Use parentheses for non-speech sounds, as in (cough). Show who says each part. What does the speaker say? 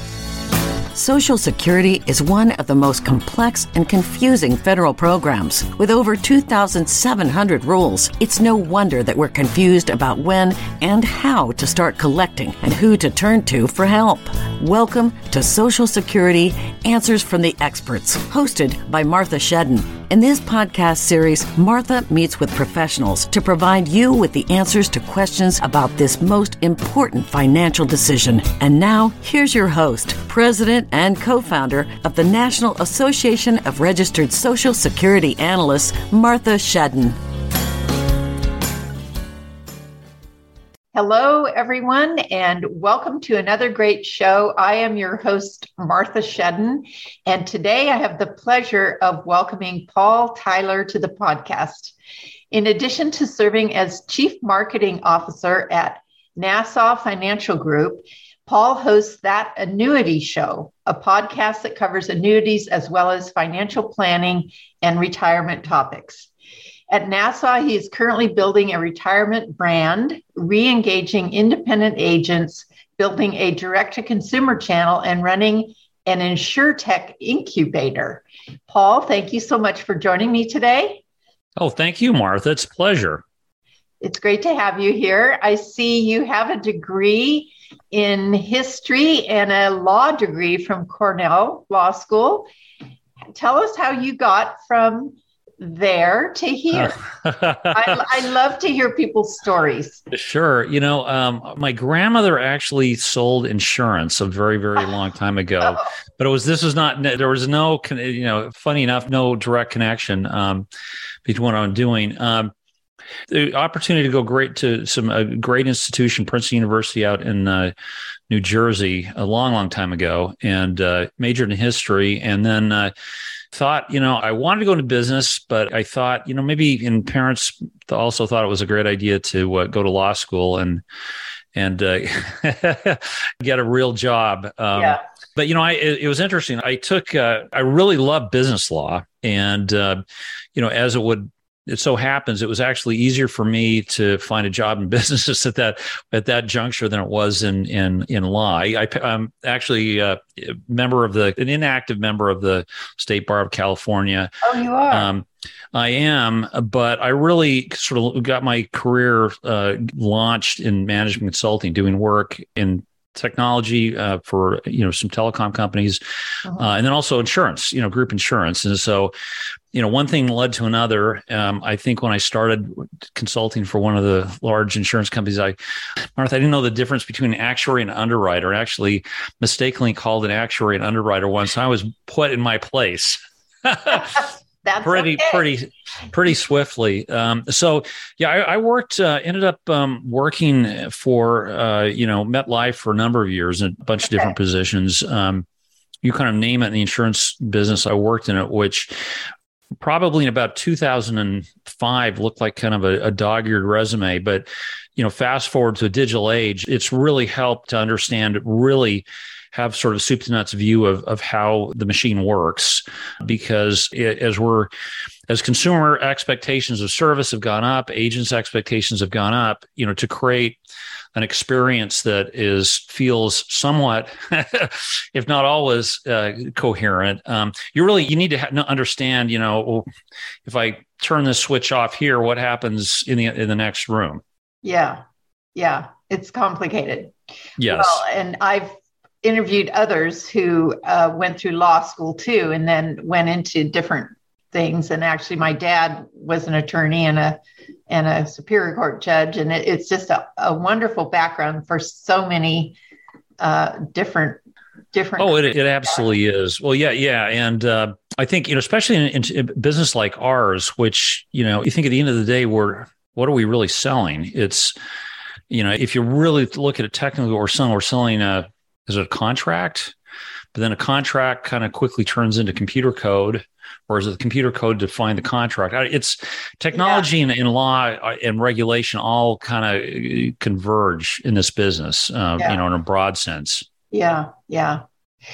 Speaker 1: Social Security is one of the most complex and confusing federal programs. With over 2,700 rules, it's no wonder that we're confused about when and how to start collecting and who to turn to for help. Welcome to Social Security Answers from the Experts, hosted by Martha Shedden. In this podcast series, Martha meets with professionals to provide you with the answers to questions about this most important financial decision. And now, here's your host, President and co founder of the National Association of Registered Social Security Analysts, Martha Shedden.
Speaker 2: Hello, everyone, and welcome to another great show. I am your host, Martha Shedden, and today I have the pleasure of welcoming Paul Tyler to the podcast. In addition to serving as Chief Marketing Officer at Nassau Financial Group, Paul hosts That Annuity Show, a podcast that covers annuities as well as financial planning and retirement topics. At Nassau, he is currently building a retirement brand, re engaging independent agents, building a direct to consumer channel, and running an InsureTech incubator. Paul, thank you so much for joining me today.
Speaker 3: Oh, thank you, Martha. It's a pleasure.
Speaker 2: It's great to have you here. I see you have a degree in history and a law degree from Cornell Law School. Tell us how you got from there to here. (laughs) I, I, love to hear people's stories.
Speaker 3: Sure. You know, um, my grandmother actually sold insurance a very, very long (laughs) time ago, oh. but it was, this was not, there was no, you know, funny enough, no direct connection um, between what I'm doing. Um, the opportunity to go great to some a great institution, Princeton University out in uh, New Jersey a long, long time ago and uh, majored in history. And then, uh, thought, you know, I wanted to go into business, but I thought, you know, maybe and parents also thought it was a great idea to uh, go to law school and and uh, (laughs) get a real job. Um, yeah. But you know, I it, it was interesting. I took uh, I really love business law, and uh, you know, as it would it so happens it was actually easier for me to find a job in (laughs) business at that at that juncture than it was in in in law. I, am actually a member of the an inactive member of the State Bar of California.
Speaker 2: Oh, you are. Um,
Speaker 3: I am, but I really sort of got my career uh, launched in management consulting, doing work in technology uh, for you know some telecom companies, uh-huh. uh, and then also insurance, you know, group insurance. And so, you know, one thing led to another. Um, I think when I started consulting for one of the large insurance companies, I, Martha, I didn't know the difference between an actuary and an underwriter. I actually mistakenly called an actuary an underwriter once. I was put in my place. (laughs)
Speaker 2: That's
Speaker 3: pretty,
Speaker 2: okay.
Speaker 3: pretty, pretty swiftly. Um, so, yeah, I, I worked, uh, ended up um, working for, uh, you know, MetLife for a number of years in a bunch okay. of different positions. Um, you kind of name it in the insurance business. I worked in it, which probably in about 2005 looked like kind of a, a dog-eared resume, but you know, fast forward to a digital age, it's really helped to understand really have sort of soup to nuts view of, of how the machine works because it, as we're as consumer expectations of service have gone up agents expectations have gone up you know to create an experience that is feels somewhat (laughs) if not always uh, coherent um, you really you need to ha- understand you know if i turn this switch off here what happens in the in the next room?
Speaker 2: Yeah. Yeah. It's complicated.
Speaker 3: Yes.
Speaker 2: Well, and i've interviewed others who uh, went through law school too, and then went into different things. And actually, my dad was an attorney and a and a superior court judge, and it, it's just a, a, wonderful background for so many uh, different different.
Speaker 3: Oh, it, it absolutely is. Well, yeah, yeah, and uh, I think you know, especially in, in business like ours, which you know, you think at the end of the day, we're what are we really selling? It's you know, if you really look at it technically, we're selling we're selling a as a contract, but then a contract kind of quickly turns into computer code, or is it the computer code to find the contract? It's technology yeah. and, and, law uh, and regulation all kind of uh, converge in this business, uh, yeah. you know, in a broad sense.
Speaker 2: Yeah, yeah.